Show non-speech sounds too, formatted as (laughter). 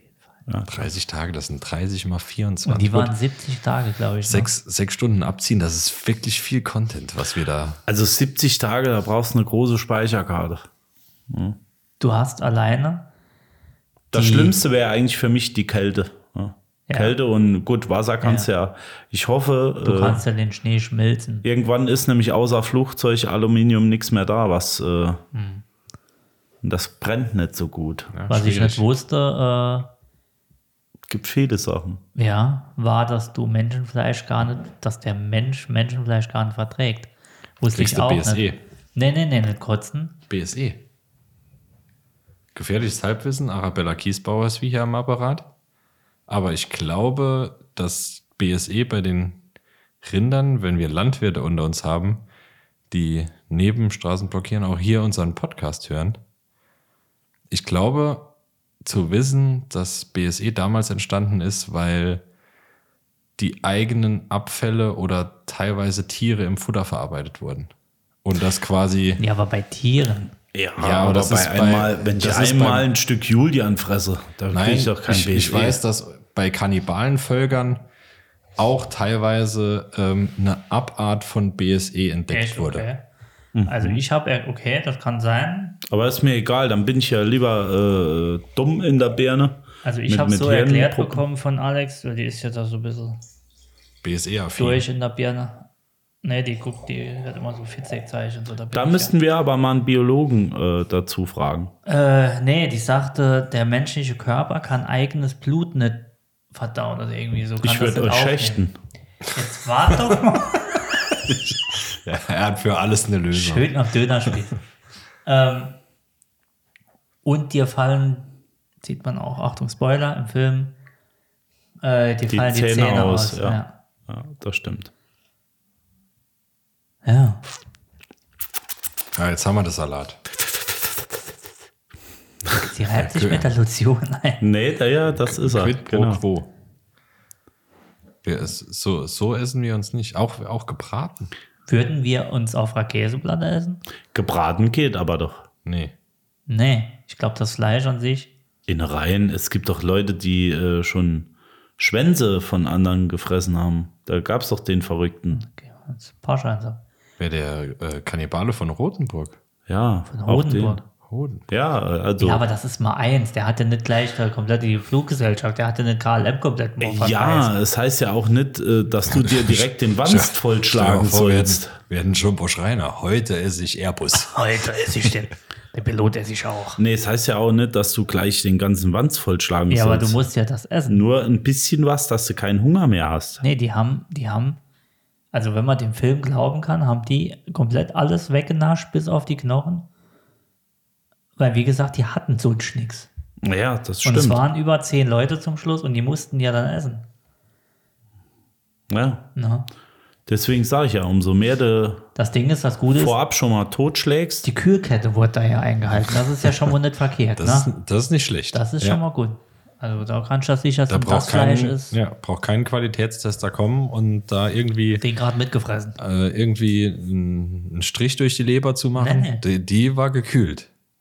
Mikro. 30 Tage, das sind 30 mal und 24. die waren Gut, 70 Tage, glaube ich. ne? sechs, sechs Stunden abziehen, das ist wirklich viel Content, was wir da. Also 70 Tage, da brauchst du eine große Speicherkarte. Du hast alleine. Das Die- Schlimmste wäre eigentlich für mich die Kälte. Ja. Ja. Kälte und gut, Wasser kannst ja. ja. Ich hoffe, Du äh, kannst ja den Schnee schmelzen. irgendwann ist nämlich außer Flugzeug, Aluminium nichts mehr da, was äh, das brennt nicht so gut. was ich nicht wusste, Gibt viele Sachen. äh, ja, war, dass du Menschenfleisch gar nicht, dass der Mensch Menschenfleisch gar nicht verträgt. Wusste Kriegst ich du auch BSE. nicht. Nee, nee, nee, nicht kotzen. BSE. E. Gefährliches Halbwissen, Arabella Kiesbauer ist wie hier am Apparat. Aber ich glaube, dass BSE bei den Rindern, wenn wir Landwirte unter uns haben, die neben Straßen blockieren, auch hier unseren Podcast hören. Ich glaube, zu wissen, dass BSE damals entstanden ist, weil die eigenen Abfälle oder teilweise Tiere im Futter verarbeitet wurden. Und das quasi. Ja, aber bei Tieren. Ja, aber das ist bei- wenn ich das ist einmal beim- ein Stück Julian fresse, da kriege ich doch kein ich, ich BSE. weiß, dass bei Kannibalenvölkern auch teilweise ähm, eine Abart von BSE entdeckt Echt, wurde. okay. Also ich habe, okay, das kann sein. Aber ist mir egal, dann bin ich ja lieber äh, dumm in der Birne. Also ich Mit- habe mit so erklärt Hirnpuppen. bekommen von Alex, die ist ja da so ein bisschen BSE affin. durch in der Birne. Nee, die guckt, die hat immer so Fitzek-Zeichen. So, da bin Da ich müssten wir aber mal einen Biologen äh, dazu fragen. Äh, nee, die sagte, der menschliche Körper kann eigenes Blut nicht verdauen oder irgendwie so. Kann ich das würde nicht euch aufnehmen. schächten. Jetzt wart (laughs) doch mal. Ja, (laughs) er hat für alles eine Lösung. Schön auf Döner spielen. ähm, und dir fallen, sieht man auch, Achtung, Spoiler im Film, äh, dir Die fallen die Zähne Zähne aus. aus, ja. Ja. Ja, das stimmt. ja. Ja, jetzt haben wir das Salat. Sie reibt sich Okay. mit der Lotion ein. Nee, da, ja, das ist er. Quid pro genau. quo. Wir es, so, so essen wir uns nicht. Auch, auch gebraten? Würden wir uns auf Käseplatte essen? Gebraten geht aber doch. Nee. Nee, ich glaube, das Fleisch an sich. Innereien, es gibt doch Leute, die äh, schon Schwänze von anderen gefressen haben. Da gab es doch den Verrückten. Okay, jetzt ein paar Scheinsachen. Wer der äh, Kannibale von Rotenburg? Ja, auch den. Rotenburg. Hoden. Ja, also. Ja, aber das ist mal eins. Der hatte nicht gleich da komplett die Fluggesellschaft. Der hatte eine KLM komplett im Umfang. ja, es heißt ja auch nicht, äh, dass du dir direkt den Wanst vollschlagen sollst. Werden Jumbo Schreiner. Heute esse ich Airbus. Alter, esse ich den. Der Pilot esse ich auch. Nee, es heißt ja auch nicht, dass du gleich den ganzen Wanst vollschlagen Ja, sollst. aber du musst ja das essen. Nur ein bisschen was, dass du keinen Hunger mehr hast. Nee, die haben, die haben, also wenn man dem Film glauben kann, haben die komplett alles weggenascht bis auf die Knochen. Weil, wie gesagt, die hatten so nichts. Ja, das Und stimmt. es waren über zehn Leute zum Schluss und die mussten ja dann essen. ja. Ne? Deswegen sage ich ja, umso mehr du Das Ding ist, das Gute ist, vorab schon mal totschlägst, die Kühlkette wurde da ja eingehalten. Das ist ja schon mal nicht verkehrt. (laughs) Das, ne? ist, das ist nicht schlecht. Das ist Ja. schon mal gut. Also da kannst du das sicher Da sein, braucht das Fleisch kein, ist ja, braucht kein Qualitätstester kommen und da irgendwie, den gerade mitgefressen. äh, irgendwie einen einen Strich durch die Leber zu machen. Nee, nee. Die, die war gekühlt.